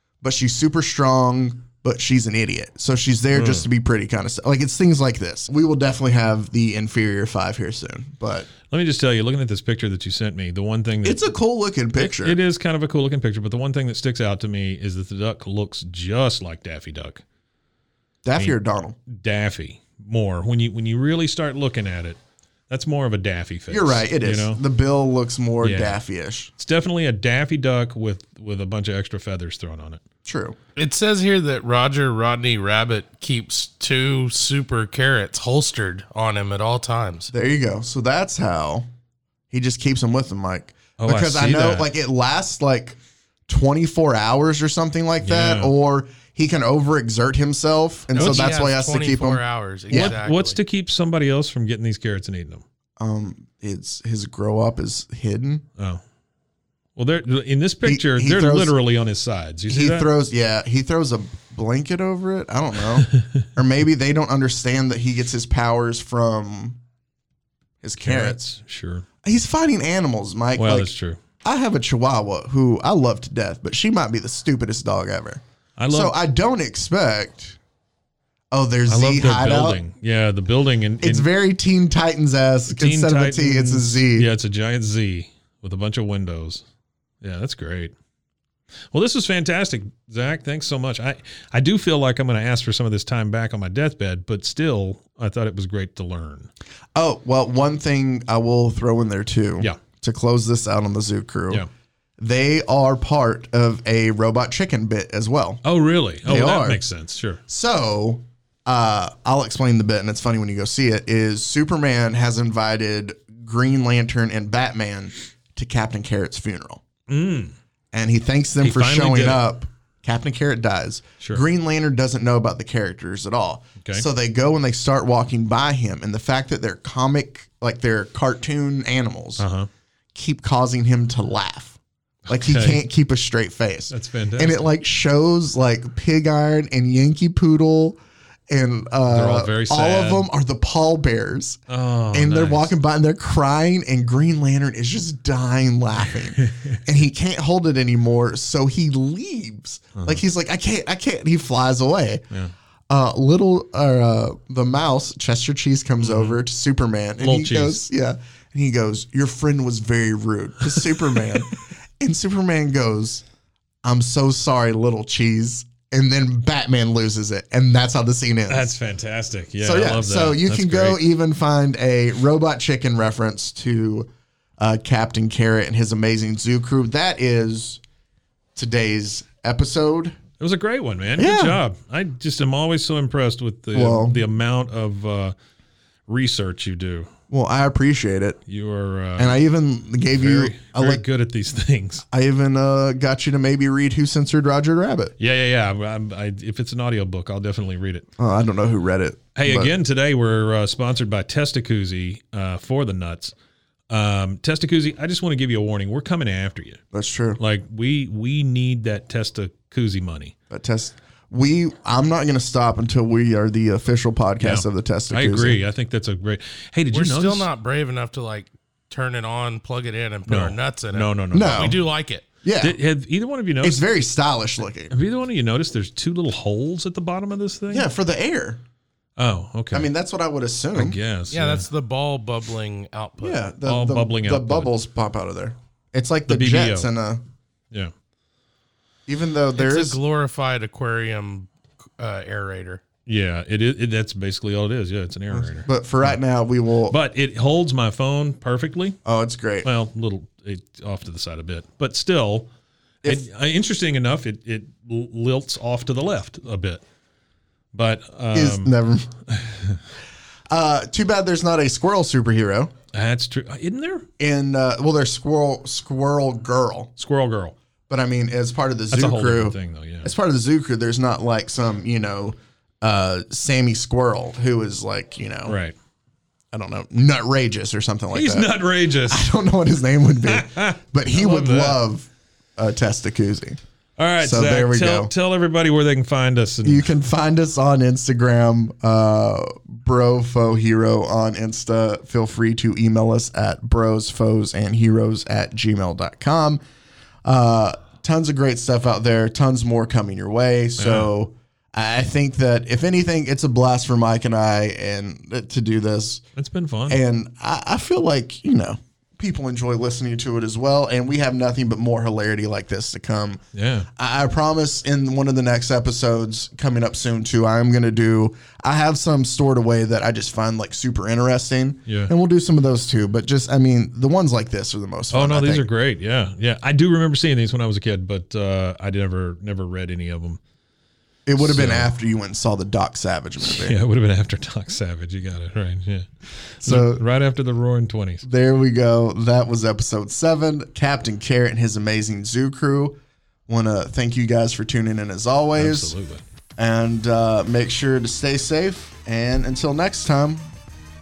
but she's super strong. But she's an idiot, so she's there Hmm. just to be pretty, kind of stuff. Like it's things like this. We will definitely have the inferior five here soon, but Let me just tell you, looking at this picture that you sent me, the one thing that it's a cool looking picture. It is kind of a cool looking picture, but the one thing that sticks out to me is that the duck looks just like Daffy Duck. Daffy or Donald? Daffy more when you when you really start looking at it, that's more of a Daffy face. You're right. It is. You know, The bill looks more Yeah. Daffy-ish. it's definitely a Daffy Duck with with a bunch of extra feathers thrown on it. True. It says here that Roger Rodney Rabbit keeps two super carrots holstered on him at all times. There you go. So that's how he just keeps them with him, Mike. Oh, I because I, see know that. like it lasts like 24 hours or something like that, Yeah. or he can overexert himself, and so Notice he that's why he has has to keep 24 him. hours. Yeah. Exactly. What's to keep somebody else from getting these carrots and eating them? Um, it's his grow up is hidden. Oh, well, they're in this picture. he they're throws- literally on his sides. You see He that? throws yeah, he throws a blanket over it. I don't know, or maybe they don't understand that he gets his powers from his carrots. carrots. Sure. He's fighting animals, Mike. Well, like, that's true. I have a Chihuahua who I love to death, but she might be the stupidest dog ever. I love. so I don't expect. Oh, there's I love Z their hideout. building. Yeah, the building and It's very Teen Titans esque. Teen Instead of a T, it's a Titans. Z. Yeah, it's a giant Z with a bunch of windows. Yeah, that's great. Well, this was fantastic, Zach. Thanks so much. I I do feel like I'm going to ask for some of this time back on my deathbed, but still, I thought it was great to learn. Oh well, one thing I will throw in there too. Yeah. To close this out on the Zoo Crew, Yeah. they are part of a Robot Chicken bit as well. Oh, really? Oh, They well, that are. makes sense. Sure. So uh, I'll explain the bit, and it's funny when you go see it. Is Superman has invited Green Lantern and Batman to Captain Carrot's funeral, and he thanks them He for Mm. finally showing did it. up. Captain Carrot dies. Sure. Green Lantern doesn't know about the characters at all. Okay. So they go and they start walking by him, and the fact that they're comic, like they're cartoon animals, Uh huh. keep causing him to laugh. Like he Okay. can't keep a straight face. That's fantastic. And it like shows like pig iron and Yankee poodle and uh, They're all very sad. of them are the pallbearers. oh, and they're nice. walking by and they're crying and Green Lantern is just dying laughing. and he can't hold it anymore, so he leaves. Uh-huh. Like he's like I can't I can't he flies away. Uh, little uh, uh, the mouse Chester Cheese comes over to Superman and Little he Mm-hmm. Cheese. goes yeah and he goes your friend was very rude to Superman and Superman goes I'm so sorry little cheese and then Batman loses it and that's how the scene ends That's fantastic. Yeah, so I yeah, love that. so you That's can go great. even find a robot chicken reference to uh, Captain Carrot and his amazing zoo crew. That is today's episode. It was a great one, man. Yeah. Good job. I just am always so impressed with the Well- the amount of uh, research you do. Well, I appreciate it, You are uh, and I even gave very, you. I very like. good at these things. I even uh, got you to maybe read Who Censored Roger Rabbit. Yeah, yeah, yeah. I'm, I, if it's an audiobook, I'll definitely read it. Uh, I don't know who read it. Hey, but- again, today we're uh, sponsored by Testacuzzi uh, for the nuts. Um, Testacuzzi, I just want to give you a warning. We're coming after you. That's true. Like we we need that Testacuzzi money. That test. We. I'm not going to stop until we are the official podcast Yeah. of the test. I agree. I think that's a great. Hey, did We're you know? still not brave enough to like turn it on, plug it in, and put No. our nuts in it. No, no, no, No. We do like it. Yeah, Did, have either one of you it's noticed? very stylish looking. Have either one of you noticed? There's two little holes at the bottom of this thing. Yeah, for the air. Oh, okay. I mean, that's what I would assume. I guess. Yeah, that's the ball bubbling output. Yeah, the, All the, bubbling the output. bubbles pop out of there. It's like the, The BBO. jets and a. yeah. Even though there It's is a glorified aquarium uh, aerator. Yeah. It is. It, that's basically all it is. Yeah, it's an aerator. but for right now we will. But um, it holds my phone perfectly. oh, it's great. Well, little it, off to the side a bit, but still, it, uh, interesting enough, it it l- lilts off to the left a bit. But um, is never. uh, too bad there's not a squirrel superhero that's true, Uh, isn't there? in. Uh, well, there's squirrel squirrel girl, Squirrel Girl. but I mean, as part of the That's zoo a whole crew, different thing, though. Yeah. as part of the zoo crew, there's not like some you know uh, Sammy Squirrel, who is like, you know, Right. I don't know, nutrageous or something like He's Ah, that. outrageous. I don't know what his name would be, but he would that. love uh, Testacuzzi. All right, So Zach, there we tell, go. Tell everybody where they can find us. And You can find us on Instagram, uh, bro fo hero on Insta. Feel free to email us at bros, foes, and heroes at gmail.com. Uh, tons of great stuff out there, tons more coming your way. So I think that if anything, it's a blast for Mike and I and uh, to do this. it's been fun. And I, I feel like, you know, people enjoy listening to it as well. And we have nothing but more hilarity like this to come. yeah. I I promise in one of the next episodes coming up soon too, I'm gonna do I have some stored away that I just find like super interesting. Yeah. And we'll do some of those too. But just I mean, the ones like this are the most Oh fun. no, I these think. are great. Yeah, yeah. I do remember seeing these when I was a kid, but uh, I never never read any of them. it would have been so- after you went and saw the Doc Savage movie. Yeah, it would have been after Doc Savage. You got it right. Yeah. So- right after the Roaring Twenties. There we go. That was episode seven. Captain Carrot and his amazing zoo crew. Wanna thank you guys for tuning in as always. Absolutely. And uh, make sure to stay safe. And until next time,